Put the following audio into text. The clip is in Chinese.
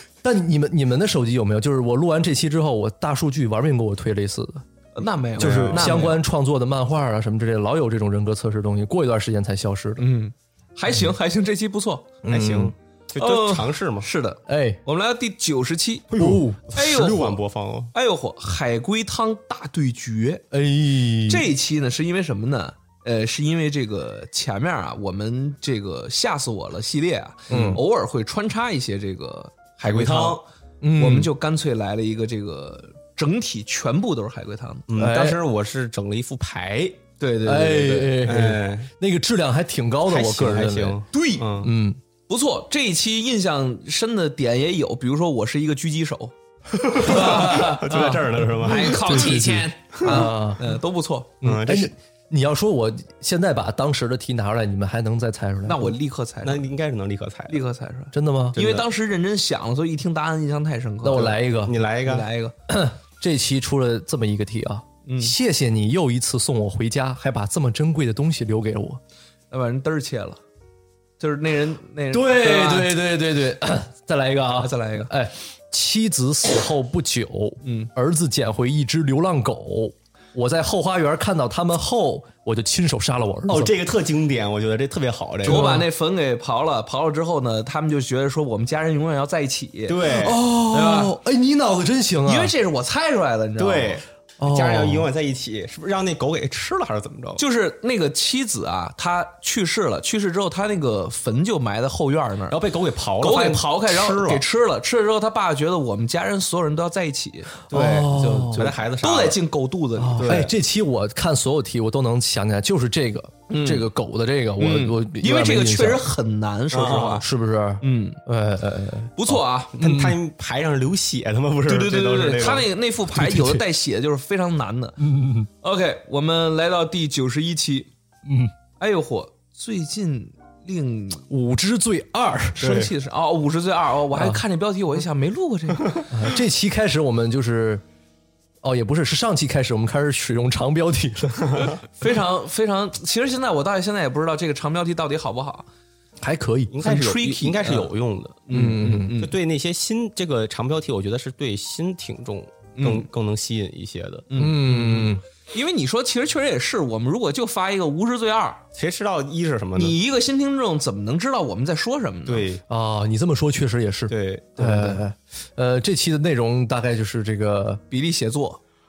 但你们你们的手机有没有？就是我录完这期之后，我大数据玩命给我推类似的，那没有，就是那没有相关创作的漫画啊什么之类的，老有这种人格测试东西，过一段时间才消失的。嗯，还行还行，这期不错。嗯还哎行，就都哦呃尝试嘛。是的，哎，我们来到第九十期，哎呦，哎呦十六万播放哦，哎呦嚯，海龟汤大对决哎，这一期呢，是因为什么呢？呃，是因为这个前面啊，我们这个吓死我了系列啊，嗯，偶尔会穿插一些这个海龟汤，我们就干脆来了一个这个整体全部都是海龟汤的，嗯，哎当时我是整了一副牌，对对对对对，哎哎哎，哎，那个质量还挺高的，还我行个人还认为行，，对嗯，嗯，不错，这一期印象深的点也有，比如说我是一个狙击手，就在这啊儿呢，是吗？哎，靠七千啊，嗯，都不错，嗯，哎这是你你要说我现在把当时的题拿出来，你们还能再猜出来？那我立刻猜出那来，应该是能立刻猜的。立刻猜出来，真的吗？因为当时认真想了，所以一听答案印象太深刻。那我，来一个，你来一个，来一个，这期出了这么一个题啊，谢谢你又一次送我回家，还把这么珍贵的东西留给我。那把人嘚儿切了，就是那人那人对吧对对对对， 再来一个啊啊，！再来一个，哎，妻子死后不久，嗯，儿子捡回一只流浪狗。我在后花园看到他们后，我就亲手杀了我儿子。哦，这个特经典，我觉得这特别好，这我个把那坟给刨了，刨了之后呢，他们就觉得说我们家人永远要在一起，对哦，哎，你脑子真行啊！因为这是我猜出来的，你知道吗？对哦，家人要永远在一起，是不是让那狗给吃了还是怎么着？就是那个妻子啊，她去世了，去世之后，她那个坟就埋在后院那然后儿，被狗给刨了，狗给发现刨开，然吃后了给吃了，吃了之后，他爸觉得我们家人所有人都要在一起，对，哦就把那孩子杀了都得进狗肚子里。哦哎，这期我看所有题我都能想起来，就是这个，这个狗的这个，我我嗯因为这个确实有点没印象啊很难，说啊实话，是不是？嗯，哎哎哎，不错啊。他他那牌上流血，他妈不是？对对对这都是对那对，个他那个那副牌有的带血，就是非常难的。嗯嗯嗯。OK，我们来到第九十一期。嗯，哎呦嚯，最近令你五之最二。生气的是哦，五十岁二哦，我还看这标题，我一想没录过这个。啊这期开始我们就是，哦，也不是，是上期开始我们开始使用长标题了，非常非常，其实现在我到现在也不知道这个长标题到底好不好。还可以。应该是有很 tricky，应该是有用的。嗯嗯嗯，就对那些新这个长标题，我觉得是对新听众更更能吸引一些的。嗯，因为你说，其实确实也是，我们如果就发一个无知罪二，谁知道一是什么呢？你一个新听众怎么能知道我们在说什么呢？对啊，你这么说确实也是。对，呃呃，这期的内容大概就是这个，比例写作，